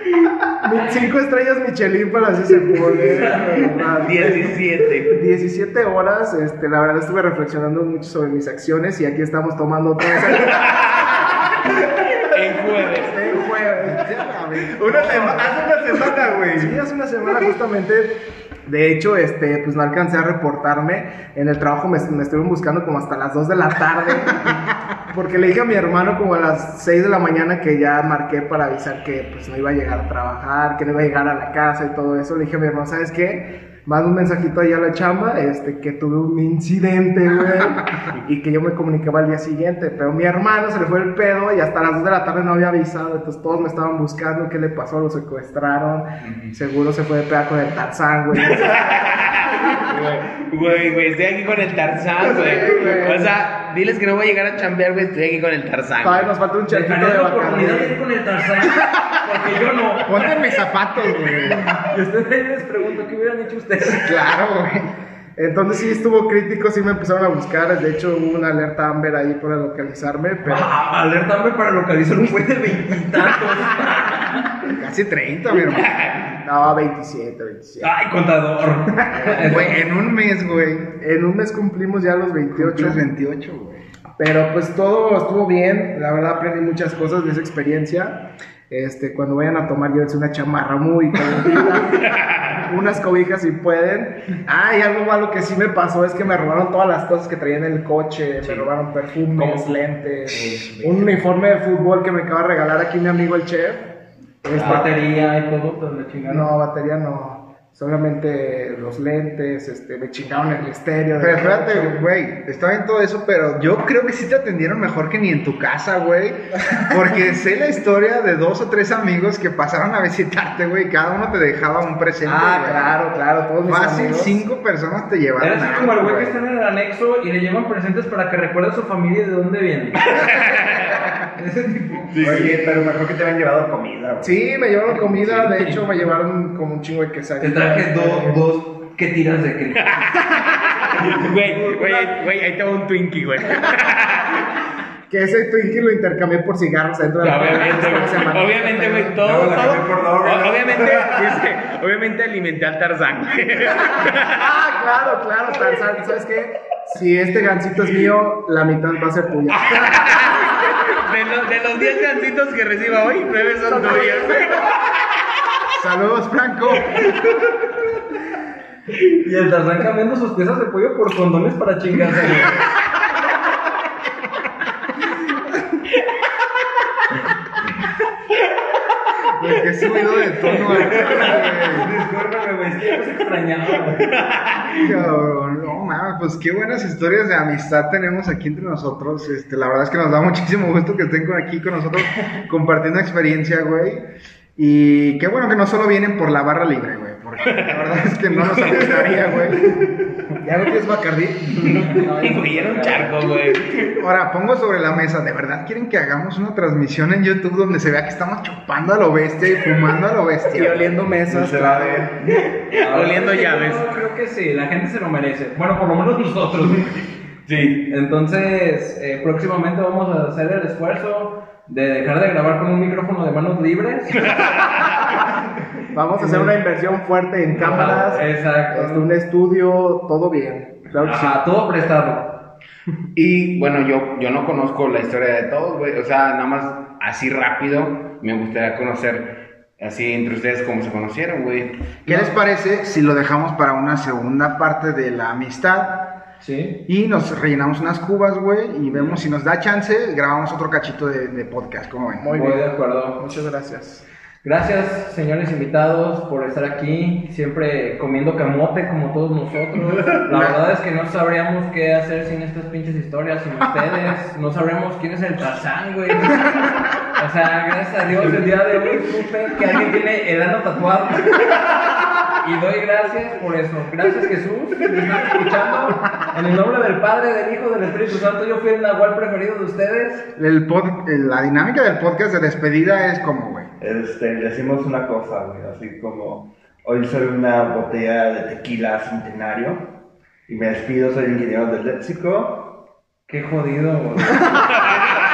Mi- Cinco estrellas Michelin para así se pone. güey. 17. 17 horas, este, la verdad estuve reflexionando mucho sobre mis acciones y aquí estamos tomando otra vez En jueves. el jueves. Una semana, hace una semana, güey. Sí, hace una semana justamente, de hecho, este, pues no alcancé a reportarme, en el trabajo me, me estuvieron buscando como hasta las 2 de la tarde, porque le dije a mi hermano como a las 6 de la mañana que ya marqué para avisar que pues no iba a llegar a trabajar, que no iba a llegar a la casa y todo eso, le dije a mi hermano, ¿sabes qué? Manda un mensajito ahí a la chamba, este, que tuve un incidente, güey, y que yo me comunicaba al día siguiente, pero mi hermano se le fue el pedo y hasta las 2 de la tarde no había avisado, entonces todos me estaban buscando, ¿qué le pasó? Lo secuestraron, seguro se fue de peda con el Tarzán, güey. Güey, güey, estoy aquí con el Tarzán, güey. Sí, güey. O sea, diles que no voy a llegar a chambear, güey. Estoy aquí con el Tarzán. Todavía nos falta un charquito Dejaré de la oportunidad de ir Bacardí. con el Tarzán, porque yo no. Ponte mis zapatos, güey. Y ustedes ahí les pregunto, ¿qué hubieran hecho ustedes? Claro, güey. Entonces sí estuvo crítico, sí me empezaron a buscar, de hecho hubo una alerta Amber ahí para localizarme, pero... Ah, alertame para localizar un güey de veintitantos. Casi 30, mi hermano. No, 27, 27. ¡Ay, contador! Güey, en un mes, güey. En un mes cumplimos ya los 28. Cumples 28, güey. Pero pues todo estuvo bien, la verdad aprendí muchas cosas de esa experiencia. Este, cuando vayan a tomar, llévense una chamarra muy calentita, unas cobijas si pueden. Ah, y algo malo que sí me pasó es que me robaron todas las cosas que traía en el coche, me robaron perfumes, ¿Cómo? lentes, un uniforme de fútbol que me acaba de regalar aquí mi amigo el chef. Este, La batería y todo, pues la chingada. no, batería no, solamente los lentes, este, me chingaron el estéreo. del Pero coche. espérate, güey, está bien todo eso, pero yo creo que sí te atendieron mejor que ni en tu casa, güey. Porque sé la historia de dos o tres amigos que pasaron a visitarte, güey, y cada uno te dejaba un presente. Ah, güey. claro, claro, todos mis Fácil, amigos. cinco personas te llevaron. Eres así algo, como el güey que güey. está en el anexo y le llevan presentes para que recuerde a su familia y de dónde viene. Ese tipo. Oye, pero mejor que te habían llevado comida, güey. Sí, me llevaron comida, de hecho me llevaron como un chingo de quesadillas. Te traje dos, dos que tiras de que. Güey, güey, güey, ahí tengo un Twinkie, güey. Que ese Twinkie lo intercambié por cigarros dentro de la Obviamente, esta semana. güey. Obviamente, güey, todo. Luego la todo- cambié por doble, o- ¿no? Obviamente, dice, obviamente alimenté al Tarzán. Ah, claro, claro, Tarzán, ¿sabes qué? Si este gancito es mío, la mitad va a ser tuya. De, los- de los 10 gancitos que reciba hoy, 9 son tuyos. Saludos, Franco. Y el Tarzán cambiando sus piezas de pollo por condones para chingarse. Güey, que he subido de tono, güey. Discúlpame, güey, es que ya los extrañaba. güey. Cabrón, no mames, pues qué buenas historias de amistad tenemos aquí entre nosotros. Este, la verdad es que nos da muchísimo gusto que estén con- aquí con nosotros compartiendo experiencia, güey. Y qué bueno que no solo vienen por la barra libre, güey, porque la verdad es que no nos gustaría, güey. ¿Ya no tienes Bacardí? No, es- Güey, era un charco, güey. Ahora, pongo sobre la mesa, ¿de verdad quieren que hagamos una transmisión en YouTube donde se vea que estamos chupando a lo bestia y fumando a lo bestia? Y oliendo mesas. Se va a ver. Oliendo Yo llaves. creo que sí, la gente se lo merece. Bueno, por lo menos nosotros. güey. Sí. Entonces, eh, próximamente vamos a hacer el esfuerzo de dejar de grabar con un micrófono de manos libres. Vamos a hacer una inversión fuerte en cámaras, exacto. este, un estudio, todo bien. Claro que sí. Ajá, todo prestado. Y bueno, yo, yo no conozco la historia de todos, güey. O sea, nada más así rápido me gustaría conocer así entre ustedes cómo se conocieron, güey. ¿Qué les parece si lo dejamos para una segunda parte de la amistad? Sí. Y nos rellenamos unas cubas, güey, y vemos si nos da chance, grabamos otro cachito de, de podcast, ¿cómo ven? Muy Muy bien. de acuerdo. Muchas gracias. Gracias, señores invitados, por estar aquí, siempre comiendo camote como todos nosotros. La verdad es que no sabríamos qué hacer sin estas pinches historias, sin ustedes. No sabríamos quién es el Tarzán, güey. O sea, gracias a Dios el día de hoy supe que alguien tiene el ano tatuado. Y doy gracias por eso. Gracias Jesús, que me estás escuchando. En el nombre del Padre, del Hijo, del Espíritu Santo, yo fui el Nahual preferido de ustedes. El pod- el- la dinámica del podcast de despedida es como, güey. Este, decimos una cosa, güey, así como hoy soy una botella de tequila centenario y me despido, soy ingeniero del léxico. Qué jodido,